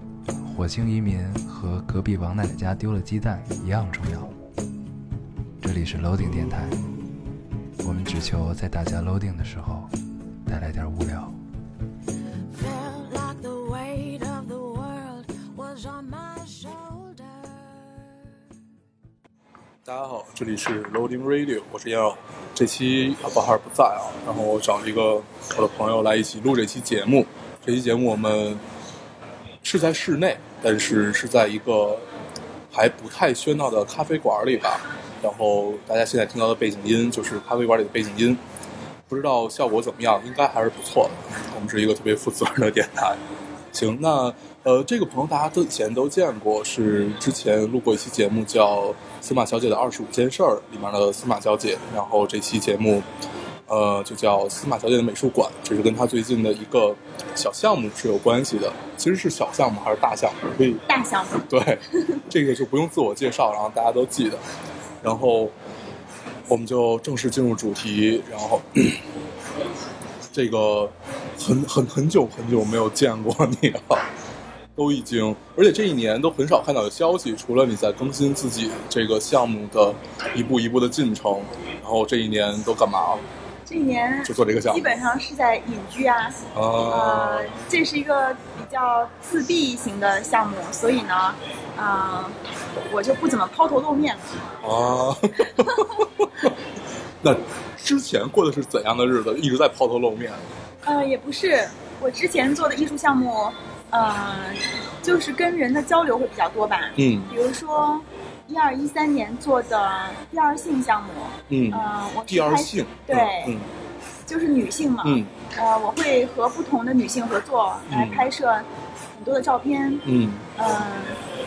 火星移民和隔壁王奶奶家丢了鸡蛋一样重要。这里是 Loading 电台，我们只求在大家 Loading 的时候带来点无聊。 Felt like the weight of the world was on my shoulders. 大家好，这里是 Loading Radio，我是燕肉。这期小宝孩不在啊，然后我找了一个我的朋友来一起录这期节目。这期节目我们是在室内，但是是在一个还不太喧闹的咖啡馆里吧。然后大家现在听到的背景音就是咖啡馆里的背景音，不知道效果怎么样，应该还是不错的。我们是一个特别负责任的电台。行，那呃，这个朋友大家都以前都见过，是之前录过一期节目叫《司马小姐的二十五件事儿》里面的司马小姐，然后这期节目呃就叫《司马小姐的美术馆》，这是跟她最近的一个小项目是有关系的，其实是小项目还是大项目？可以大项目， 对，这个就不用自我介绍，然后大家都记得。然后我们就正式进入主题，然后 这个很很很久很久没有见过你了，都已经，而且这一年都很少看到有消息，除了你在更新自己这个项目的一步一步的进程，然后这一年都干嘛了？这一年就做这个项目基本上是在隐居啊，啊呃，，这是一个比较自闭型的项目，所以呢，呃，我就不怎么抛头露面了。啊， 那之前过的是怎样的日子？一直在抛头露面。呃，也不是，我之前做的艺术项目，呃，就是跟人的交流会比较多吧，嗯比如说。一二一三年做的第二性项目，嗯，呃，我第二开始性。对嗯就是女性嘛，嗯呃，我会和不同的女性合作来嗯拍摄很多的照片，嗯嗯，